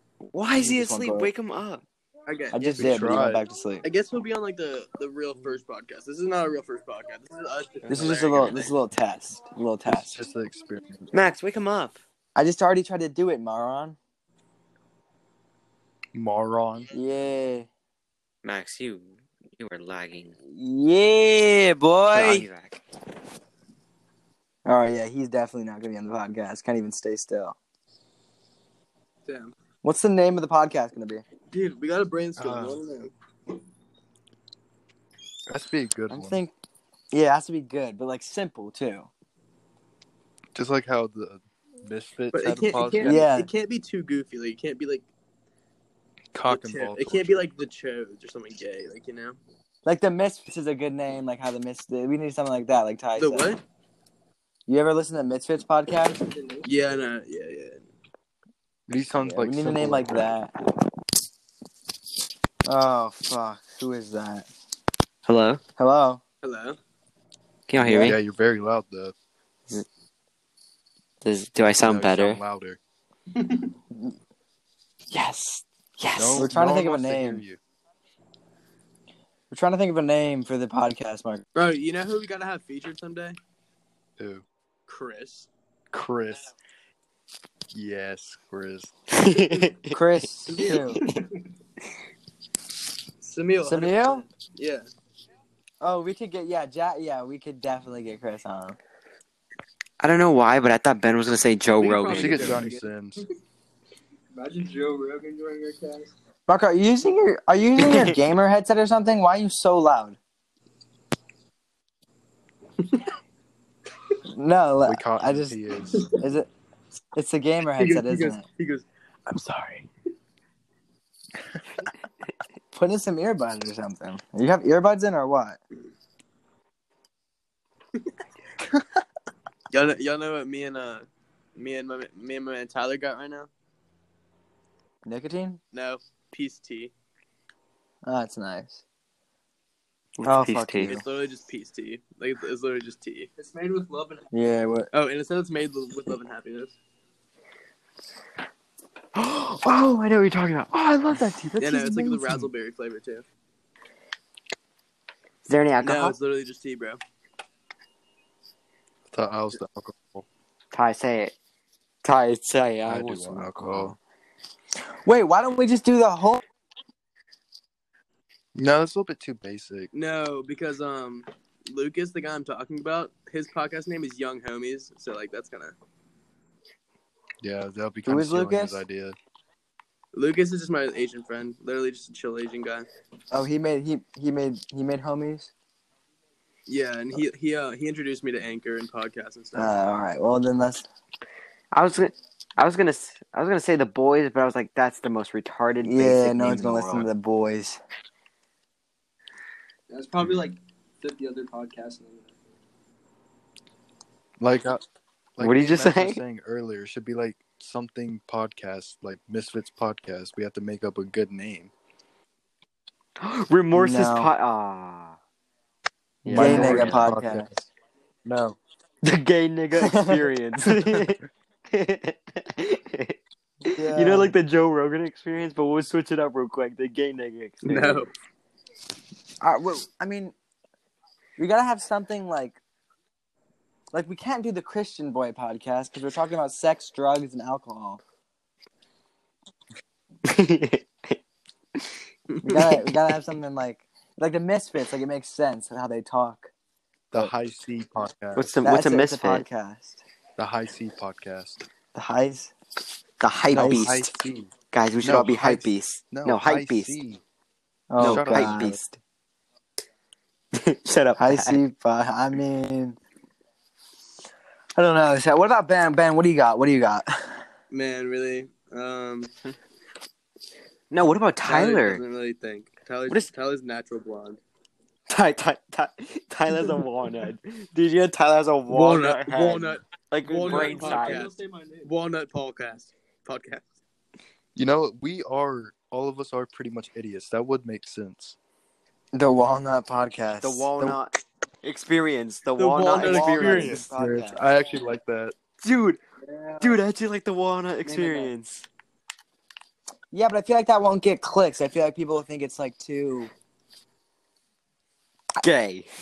Why is he Just one asleep? bro. Wake him up. Okay. I just we did, but he tried. went back to sleep. I guess we'll be on like the the real first podcast. This is not a real first podcast. This is us. This is just a little. This is a little test. A little That's test. just an experience. Max, wake him up. I just already tried to do it, Maron. Moron. Yeah. Max, you you are lagging. Yeah, I'll boy. be back. All right, yeah, he's definitely not gonna be on the podcast. Can't even stay still. Damn. What's the name of the podcast gonna be? Dude, we got a brainstorm. Uh, You wanna know? That's be a good I'm one. think. Yeah, it has to be good, but like simple too. Just like how the Misfits but had it a can't, it, can't podcast. be, Yeah. it can't be too goofy. Like it can't be like Cock the and Cho- ball. it can't be like the Chodes or something gay. Like you know Like the Misfits is a good name. Like how the Misfits. We need something like that. Like Ty. the said. what? You ever listen to Misfits podcast? Yeah, no, yeah, yeah. These sounds Yeah, like we need a simple- name like that. Oh fuck! Who is that? Hello. Hello. Hello. Can y'all hear me? Yeah, you're very loud though. Does, do I sound No, you better? Sound louder. Yes. Yes. No- We're trying no to think of one a wants hear name. you. We're trying to think of a name for the podcast, Mark. Bro, you know who we gotta have featured someday? Who? Chris. Chris. Yes, Chris. Chris. too. Samil. Samil? 100%. Yeah. Oh, we could get yeah, Jack. Yeah, we could definitely get Chris on. I don't know why, but I thought Ben was gonna say Joe We could We Rogan. should probably- get Johnny Sins. Imagine Joe Rogan joining our cast. Mark, are you using your are you using your gamer headset or something? Why are you so loud? no, We li- caught I just he is. is it. It's a gamer headset, isn't it? he goes, I'm sorry. Put in some earbuds or something. You have earbuds in or what? Y'all know, y'all know what me and uh me and my me and my man Tyler got right now? Nicotine? No. Peace tea. Oh, that's nice. With Oh, these fuck two. you. It's literally just peace tea. Like it's, it's literally just tea. It's made with love and Yeah. What? Oh, and it says it's made with love and happiness. oh, I know what you're talking about. Oh, I love that tea. That yeah, no, tea's it's like the amazing. razzleberry flavor too. Is there any No, alcohol? it's literally just tea, bro. I thought I was the alcohol. Ty, say it. Ty, say it. I, I, do want want some alcohol. Wait, why don't we just do the whole? No, that's a little bit too basic. No, because um, Lucas, the guy I'm talking about, his podcast name is Young Homies. So like that's kind of Yeah, that'll be kind of is stealing Lucas? his idea. Lucas is just my Asian friend, literally just a chill Asian guy. Oh, he made he he made he made homies. Yeah, and he he uh, he introduced me to Anchor and podcasts Uh, and Oh. stuff. all right. Well, then that's I was gonna, I was gonna, s- I was gonna say the boys, but I was like, that's the most retarded. yeah. basic No name one's in the gonna listen to world. the boys. That's probably like 50 other podcasts. Like, I, like What did you just Matt was say? Saying earlier, it should be like something podcast, like Misfits podcast. We have to make up a good name. Remorseless No. pot. Ah, Yeah. Gay nigga Minority podcast. No. The gay nigga experience. Yeah. You know, like the Joe Rogan experience, but we'll switch it up real quick. The gay nigga experience. No. Alright, well, I mean, we gotta have something like, like we can't do the Christian boy podcast because we're talking about sex, drugs, and alcohol. We gotta, we gotta have something like, like the Misfits. Like it makes sense how they talk. The High C podcast. what's the, That's what's a it, it's misfit? podcast? the High C podcast? The highs. The hype No, beast, High C. guys. We should No, all be hype- hype beast. No, High hype beast. C. Oh, no, Shut up, hype Pat. beast. Shut up. High Pat. C. But I mean, I don't know. So What about Ben? Ben, what do you got? What do you got? Man, really. Um, No, what about Tyler Tyler? doesn't really think. Tyler's What is- Tyler's natural blonde. Ty, Ty, Ty, Tyler's a walnut. Dude, you know Tyler has a walnut. Walnut, head. walnut, Like walnut brain podcast. size. Don't say my name. walnut podcast. Podcast. You know, we are all of us are pretty much idiots. That would make sense. The Walnut Podcast. The walnut experience. The, The walnut, walnut experience. experience. Podcast. I actually like that. Dude, Yeah. dude, I actually like the walnut no. experience. Yeah, but I feel like that won't get clicks. I feel like people will think it's like too. Gay.